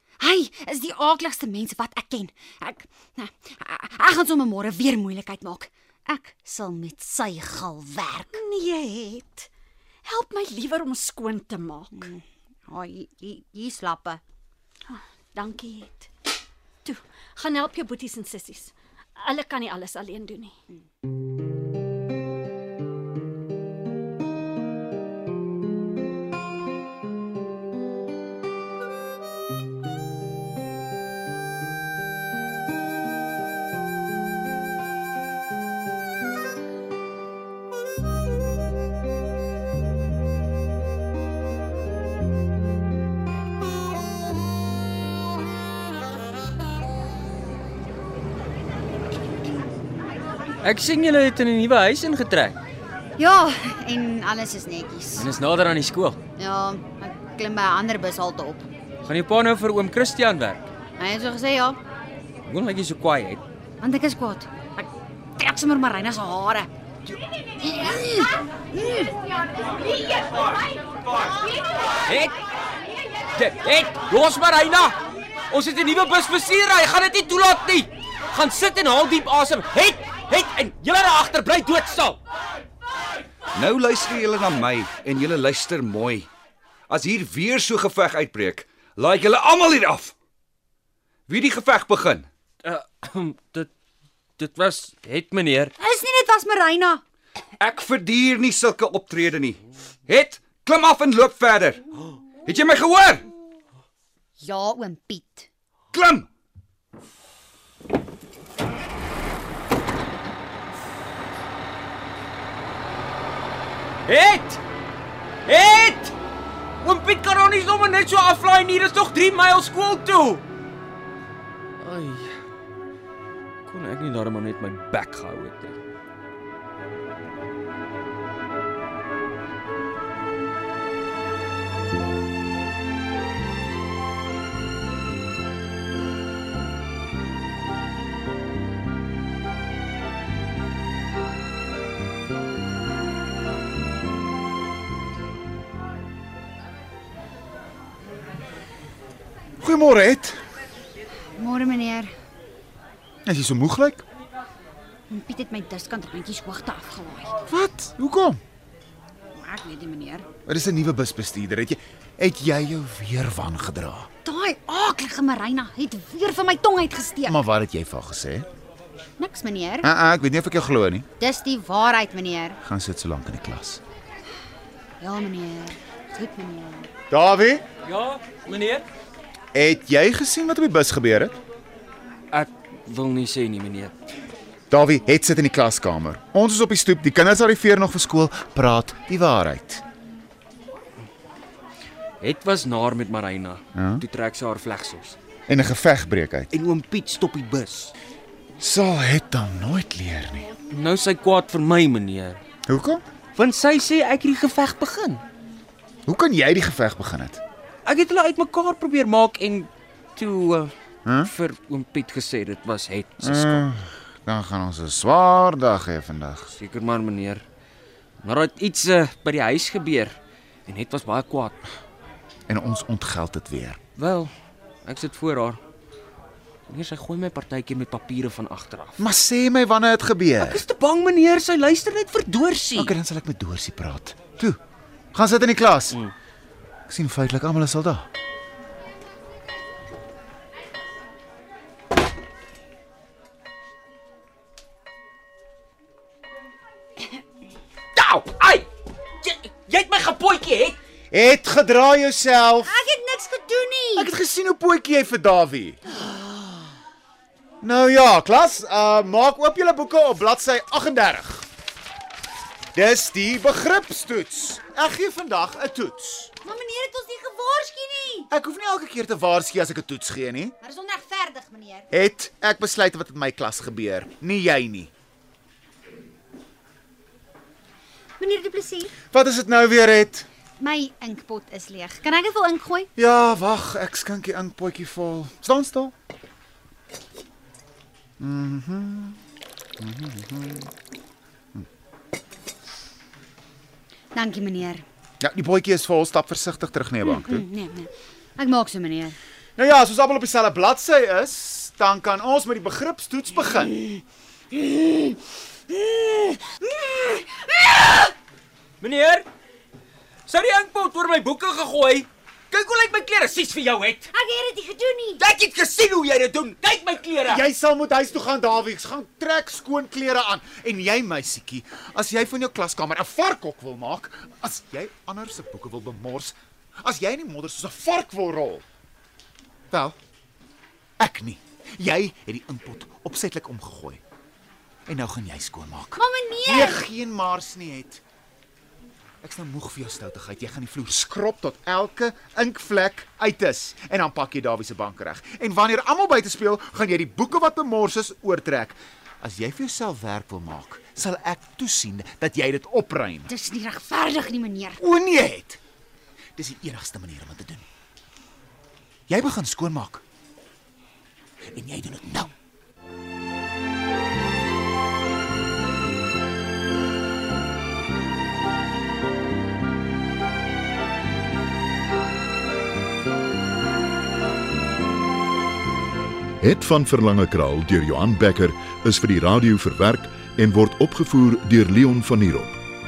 Hy is die aakligste mens wat ek ken. Ek nou, ek gaan sommer môre weer moeilikheid maak. Ek sal met sy gal werk. Nee, het. Help my liewer om skoon te maak. Haai, oh, hier hier slappe. Dankie het. Toe, gaan help jou boeties en sissies. Hulle kan nie alles alleen doen nie. Ek sien julle het in 'n nuwe huis ingetrek. Ja, en alles is netjies. En is nader aan die skool. Ja, ek klim by 'n ander bushalte op. Gaan jou pa nou vir oom Christian werk? Hy het so gesê ja, Hoekom lyk jy so kwaai uit? want ek is kwaad. Ek trek sommer Marina se hare. Het dit het los maar Reina. Ons het 'n nuwe bus bestuur, hy gaan dit nie toelaat nie. Gaan sit en haal diep asem. Het het en julle daar agter bly doodstil. Nou luister julle na my en julle luister mooi. As hier weer so geveg uitbreek, laai ek julle almal hier af. Wie die geveg begin? Uh, dit dit was het meneer. Is nie net was Marina. Ek verduur nie sulke optrede nie. Het, klim af en loop verder. Het jy my gehoor? Ja, oom Piet. Klim. Het het Oom Piet kan hom nie sommer net so aflaai nie. Dit is nog 3 myl skool toe. Ai. Kon ek nie daarmee net my bek gehou het nie. Goeiemôre Het. Môre meneer. Is jy so moeg lyk? Oom Piet het my diskant randjies hoogte afgelaai. Wat? Hoekom? Maar ek weet nie meneer. Er is 'n nuwe busbestuurder. Het jy het jy jou weer wan gedra? Daai aaklige Marina het weer van my tong uitgesteek. Maar wat het jy van gesê? Niks meneer. Ah, ah, ek weet nie of ek jou glo nie. Dis die waarheid meneer. Gaan sit so lank in die klas. Ja meneer. Goed meneer. Dawie, Ja, meneer. het jy gesien wat op die bus gebeur het? Ek wil nie sê nie, meneer. Dawie het sit in die klaskamer. Ons is op die stoep. Die kinders arriveer nog vir skool. Praat die waarheid. Het was naar met Marina. Ja? Toe trek sy haar vlegsels. En 'n geveg breek uit. En oom Piet stop die bus. Sal het dan nooit leer nie. Nou is sy kwaad vir my, meneer. Hoekom? Want sy sê ek het die geveg begin. Hoe kan jy die geveg begin het? Ek het hulle uitmekaar probeer maak en toe uh, Huh? vir oom Piet gesê dit was het se skuld. Dan gaan ons 'n swaar dag hê vandag. Seker maar, meneer. Maar daar het iets uh, by die huis gebeur en het was baie kwaad. en ons ontgeld dit weer. Wel, ek sit voor haar. Meneer, sy gooi my partytjie met papiere van agter af. Maar sê my wanneer dit gebeur. Ek is te bang, meneer. Sy luister net verdorsie. Okay, dan sal ek met Dorsie praat. Mm. Toe. Gaan sit in die klas. Ek sien feitelik almal is al daar. Au! Nou, Ai! Jy, jy het my gepootjie het. Het gedra jouself. Ek het niks gedoen nie. Ek het gesien hoe pootjie jy vir Dawie. Nou ja, klas, uh maak oop julle boeke op bladsy 38. Dis die begripstoets. Ek gee vandag 'n toets. Maar meneer het ons nie gewaarsku nie. Ek hoef nie elke keer te waarsku as ek 'n toets gee nie. Maar dis onregverdig meneer. Het ek besluit wat met my klas gebeur, nie jy nie. Meneer Du Plessis, Wat is dit nou weer het? my inkpot is leeg. Kan ek dit wel ingooi? Ja, wag, ek skink die inkpotjie vol. Staan stil. Mhm. Dankie meneer. Ja, die potjie is vol. Stap versigtig terug na die bank toe. Hm, nee, nee. Ek maak so meneer. Nou ja, as ons almal op dieselfde bladsy is, dan kan ons met die begripstoets begin. Meneer, sou die inkpot oor my boeke gegooi? Kyk hoe lyk my klere sies vir jou het. Ek het dit nie gedoen nie. Ek het gesien hoe jy dit doen. Kyk my klere. Jy sal moet huis toe gaan, Dawie. Gaan trek skoon klere aan. En jy, meisietjie, as jy van jou klaskamer 'n varkhok wil maak, as jy ander se boeke wil bemors, as jy in die modder soos 'n vark wil rol. Wel, ek nie. Jy het die inpot opsetlik omgegooi. En nou gaan jy skoonmaak. Maar meneer, Nee, geen mars nie het. Ek's nou moeg vir jou stoutigheid. Jy gaan die vloer skrob tot elke inkvlek uit is en dan pak jy Dawie se bank reg. En wanneer almal buite speel, gaan jy die boeke wat bemors is oortrek. As jy vir jouself werk wil maak, sal ek toesien dat jy dit opruim. Dis nie regverdig nie, meneer. O nee het. Dis die enigste manier om dit te doen. Jy begin skoonmaak. En jy doen dit nou. Het van Verlange Kraal deur Johan Becker is vir die radio verwerk en word opgevoer deur Leon Van Heerop.